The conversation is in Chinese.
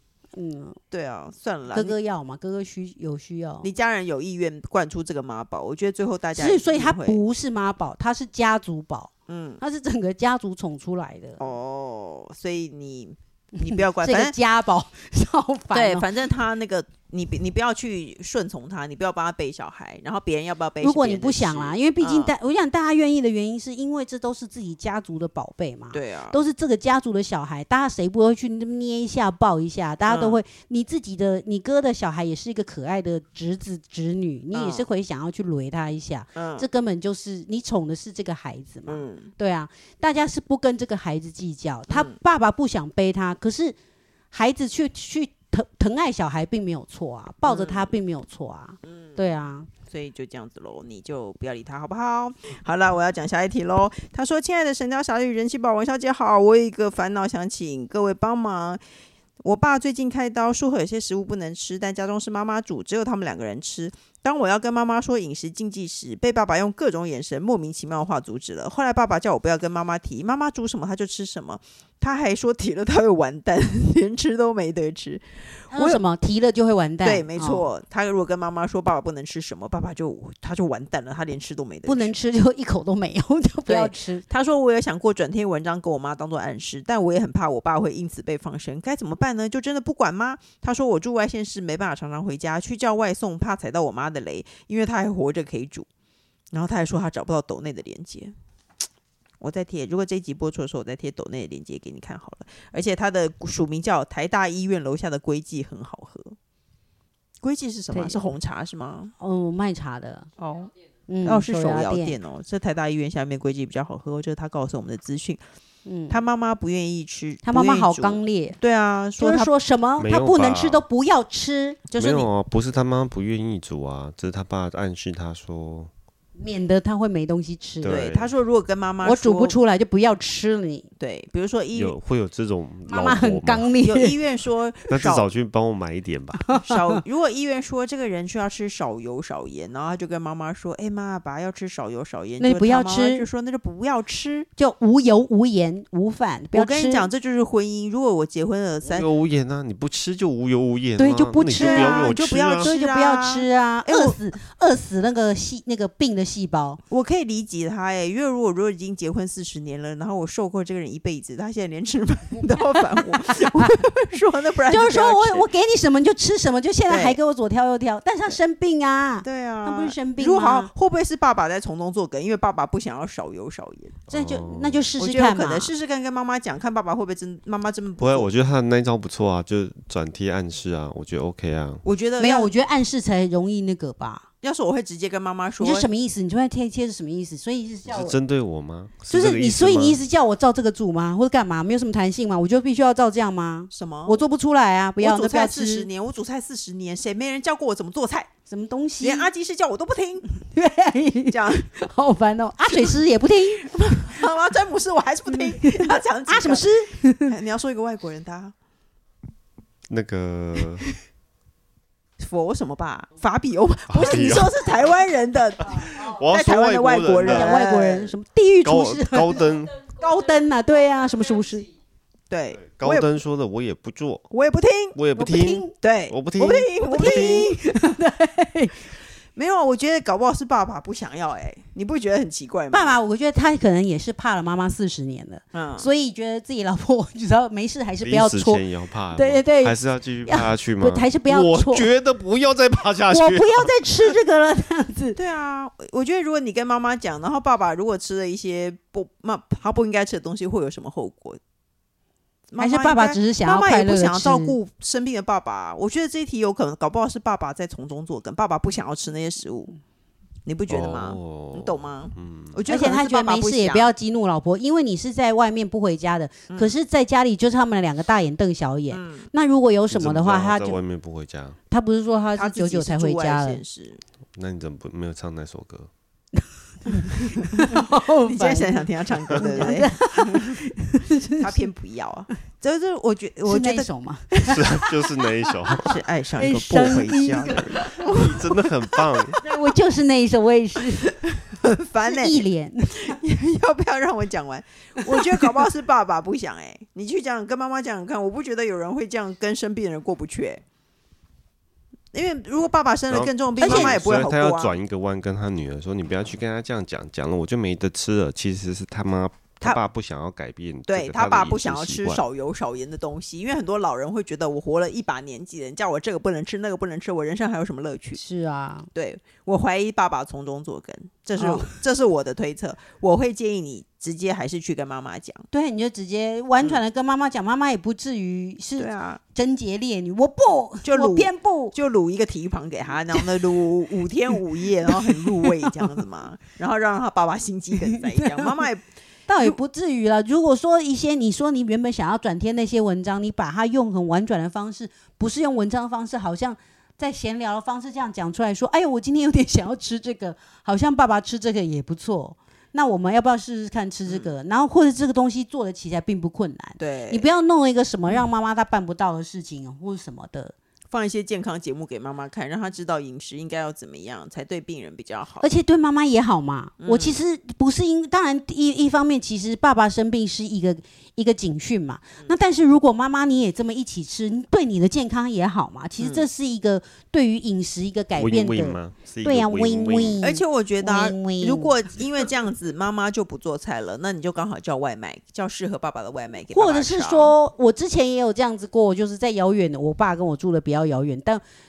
嗯，对啊，算了啦，哥哥要嘛，哥哥需有需要你，你，家人有意愿灌出这个妈宝，我觉得最后大家是所以一定他会不是妈宝，他是家族宝，嗯他是整个家族宠出来的，哦，所以 你你不要管，这反个正家宝， 超烦对，哦。反正他那个你你不要去顺从他，你不要帮他背小孩，然后别人要不要背是别人的事？如果你不想啦，因为毕竟嗯大，我想大家愿意的原因，是因为这都是自己家族的宝贝嘛。对啊，都是这个家族的小孩，大家谁不会去捏一下、抱一下？大家嗯都会，你自己的、你哥的小孩也是一个可爱的侄子、侄女，你也是嗯会想要去雷他一下。嗯这根本就是你宠的是这个孩子嘛？嗯对啊，大家是不跟这个孩子计较，他嗯爸爸不想背他，可是孩子去去疼疼爱小孩并没有错啊，抱嗯着他并没有错啊。对啊，所以就这样子喽，你就不要理他，好不好？好了，我要讲下一题喽。他说：“亲爱的神雕侠侣人气宝文小姐好，我有一个烦恼想请各位帮忙。我爸最近开刀，术后有些食物不能吃，但家中是妈妈煮，只有他们两个人吃。当我要跟妈妈说饮食禁忌时，被爸爸用各种眼神莫名其妙的话阻止了。后来爸爸叫我不要跟妈妈提，妈妈煮什么他就吃什么。他还说提了他会完蛋， 连吃都没得吃。他说有什么提了就会完蛋？对，没哦错。他如果跟妈妈说爸爸不能吃什么，爸爸就他就完蛋了，他连吃都没得不能吃。吃就一口都没有， 就不要对吃。他说：“我有想过转贴文章给我妈当做暗示，但我也很怕我爸会因此被放生，该怎么办呢？就真的不管吗？”他说：“我住外县市，没办法常常回家，去叫外送，怕踩到我妈的雷，因为她还活着可以煮。”然后他还说他找不到抖内的链接，我再贴。如果这一集播出的时候，我再贴抖内的链接给你看好了。而且他的署名叫台大医院楼下的龟记，很好喝。龟记是什么啊？对是红茶是吗？哦，卖茶的，哦，嗯，哦，是手摇摇，店哦，这台大医院下面规矩比较好喝，这是他告诉我们的资讯。嗯，他妈妈不愿意吃，他不妈妈愿意好煮，刚烈，对啊，说就是他说什么没他有不能吧吃都不要吃，就是没你有啊，不是他妈不愿意煮啊，只是他爸暗示他说，免得他会没东西吃。对对他说，如果跟妈妈我煮不说，出来就不要吃了你。对，比如说医有会有这种妈老妈婆很吗刚 有医烈，院说那至少少去帮我买一点吧。少，如果医院说这个人需要吃少油少盐，然后他就跟妈妈说，哎妈，爸要吃少油少盐，那结果就不他要妈妈吃就说那就不要吃。 就无油无盐无饭，不要我吃。跟你讲，，这就是婚姻。如果我结婚了无三，油无盐啊，你不吃就无油无盐、啊，对就不那你吃就不啊要给我就不吃要啊吃所以就不要啊吃啊，哎饿我死饿死那个细那个病的个细胞。我可以理解他哎，因为如果如果已经结婚四十年了，然后我受过这个人一辈子，他现在连吃饭都要烦我， 我会说哎那不然就是说我我我给你什么你就吃什么，就现在对还给我左挑右挑，但是他生病啊，对啊，他不是生病如果好像吗？会不会是爸爸在从中作梗？因为爸爸不想要少油少盐，这就哦那就试我试觉得有看可嘛能。试试看，跟妈妈讲，看爸爸会不会真妈妈真的不会，我觉得他的那一招不错啊，就是转贴暗示啊，我觉得 OK 啊。我觉得没有，要我觉得暗示才容易那个吧。要是我会直接跟妈妈说你，这什么意思？你突然贴贴是什么意思？所以是叫是我，针对我吗？就是这是个你，思所以吗你一直叫我照这个煮吗？或者干嘛？没有什么弹性吗？我就必须要照这样吗？什么我做不出来啊！不要，我煮那不要菜四十吃年，我煮菜四十年，谁没人教过我怎么做菜？什么东西连，阿基师教我都不 听，这样好烦哦！阿水师也不听，妈妈詹姆斯我还是不听，他 讲阿嗯啊什么事？师？你要说一个外国人他那个佛什么吧？法比欧不不是你说是台湾人 的我 要在台说湾的外国国人啊讲外国人什么地狱厨高啊 师、 高登高登啊？对啊，什么厨师？对，我高也登说的我也不做，我也不听，我也我不听，，对，我不听我不听，我不不听听， 对。没有啊，我觉得搞不好是爸爸不想要哎、你不觉得很奇怪吗？爸，爸，我觉得他可能也是怕了妈妈四十年了，嗯，所以觉得自己老婆， 你知道没事还是不临要死戳前，也要怕，对对对还是要继续要爬下去吗不？还是不要戳我。觉得不要再爬下去，我不要再吃这个 了，这样子。对啊，我我觉得如果你跟妈妈讲，然后爸爸如果吃了一些不妈他不应该吃的东西，会有什么后果？妈还妈是爸爸应该只是想要妈妈快也乐不的想要吃照，顾生病的爸爸。我觉得这一题有可能，搞不好是爸爸在从中作梗，爸爸不想要吃那些食物，你不觉得吗？哦你懂？吗？嗯，我觉而得且可能他是觉爸得爸没事也想不要嗯激怒老婆，因为你是在外面不回家的，可是在家里就是他们两个大眼瞪小眼。嗯，那如果有什你怎的话，知道他他在就外面不回家，他不是说他他是自久己久是才住回外家了县，市那你怎么不没有唱那首歌？你 你现在想想听他 唱歌，对不对？ 他偏不要啊，就是我觉我是觉那得一首吗？是啊，就是那一首，是爱上一一个个不不回回家家的人，你 真的很棒。对，我 就是那一首，我也是 很烦呢、欸一脸。要不要让我讲完？我觉得搞不好是爸爸不想哎、你去讲跟妈妈讲讲看，我不觉得有人会这样跟生病的人过不去、欸。因为如果爸爸生了更重的而病，且妈妈也不所会以好他要过啊。转一个弯，跟他女儿说：“你不要去跟他这样讲，讲了我就没得吃了。”其实是他妈他他爸不想要改变这个的饮对食习惯，他爸不想要吃少油少盐的东西，因为很多老人会觉得我活了一把年纪了，你叫我这个不能吃那个不能吃，我人生还有什么乐趣？是啊，对我怀疑爸爸从中作梗，这是、哦这是我的推测。我会建议你直接还是去跟妈妈讲。对，你就直接婉转的跟妈妈讲，妈妈也不至于对是啊，贞洁烈女，我不，就我鲁偏不。就卤一个蹄膀给他，然后呢卤五天五夜，然后很入味这样子嘛，然后让他爸爸心肌 梗塞这样，妈妈也倒也不至于了。如果说一些你说你原本想要转贴那些文章，你把它用很婉转的方式，不是用文章的方式，好像在闲聊的方式这样讲出来说，哎呦，我今天有点 想要吃这个，好像爸爸吃这个也不错。那我们要不要试试看吃这个？然后或者这个东西做得起来并不困难。对你不要弄一个什么让妈妈她办不到的事情或者什么的，放一些健康节目给妈妈看，让她知道饮食应该要怎么样才对病人比较好嗯而。且对妈妈也好嘛。我其实不是因，当然一一方面，其实爸爸生病是一个一个警讯嘛。嗯那但是如果妈妈你也这么一起吃，对你的健康也好嗯嘛。其实这是一个对于饮食一个改变 win 的， win 吗？是一个对啊呀 win-win ，win 而且我觉得啊、 win-win 如果因为这样子，妈妈就不做菜了，那你就刚好叫外卖，叫适合爸爸的外卖给爸爸或者是吃啊，说，我之前也有这样子过，我就是在遥远的，我爸跟我住的比较遥远，但